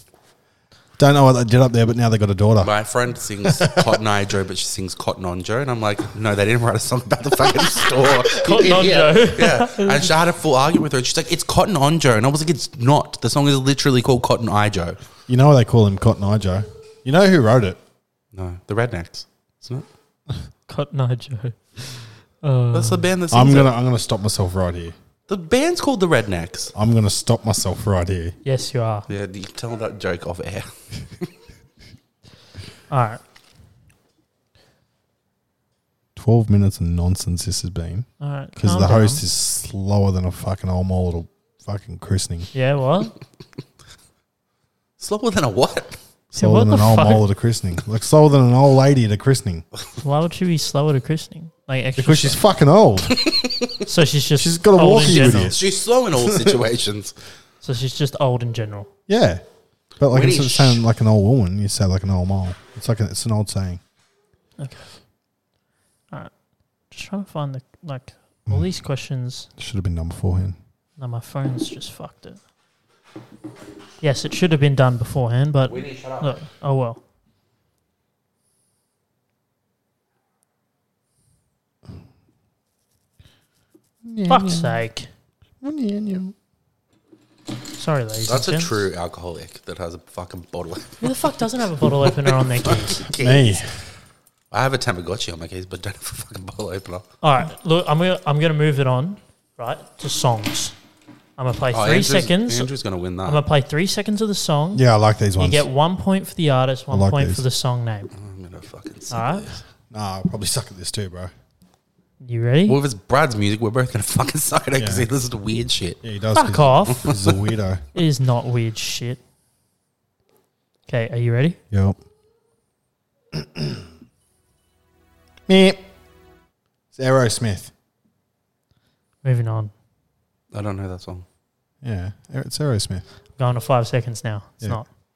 Don't know what they did up there, but now they got a daughter. My friend sings Cotton Eye Joe, but she sings Cotton On Joe. And I'm like, no, they didn't write a song about the fucking store. Cotton On yeah, Joe. Yeah. And she had a full argument with her. And she's like, it's Cotton On Joe. And I was like, it's not. The song is literally called Cotton Eye Joe. You know why they call him Cotton Eye Joe? You know who wrote it? No, the Rednecks. Isn't it? Cotton Eye Joe. That's the band that sings I'm it. gonna I'm gonna stop myself right here. The band's called the Rednecks. I'm gonna stop myself right here. Yes, you are. Yeah, you can tell that joke off air. All right. Twelve minutes of nonsense this has been All right. because calm the down. host is slower than a fucking old mole at a fucking christening. Yeah, what? Slower than a what? Yeah, Slower what than the an old fuck? mole at a christening. Like slower than an old lady at a christening Why would she be slower to christening? Like extra because she's fucking old. slow. so she's just She's got a old in walkie with general. you. She's slow in all situations. So she's just old in general. Yeah, but like When instead of is- saying like an old woman, you say like an old mole. It's like a, it's an old saying. Just trying to find the like all these questions. Should have been done beforehand. No, my phone's just fucked it. Yes, it should have been done beforehand, but Winnie, shut up. look, oh well. Fuck's sake. Sorry, ladies. That's and a gents. true alcoholic that has a fucking bottle. Who the fuck doesn't have a bottle opener on their keys? Me. I have a Tamagotchi on my keys, but don't have a fucking bottle opener. All right, look, I'm gonna I'm gonna move it on, right, to songs. I'm gonna play Oh, three Andrew's- seconds. Andrew's gonna win that. I'm gonna play three seconds of the song. Yeah, I like these You ones. get one point for the artist, one like point these. for the song name. I'm gonna fucking see. All right, Nah, I probably suck at this too, bro. you ready? Well, if it's Brad's music, we're both gonna fucking suck at it because Yeah. he listens to weird shit. Yeah, he does. Fuck off! He's a weirdo. it is not weird shit. Okay, are you ready? yep. Meep. It's Aerosmith. Moving on. I don't know that song. Yeah, it's Aerosmith. Going to five seconds now. It's Yeah. not.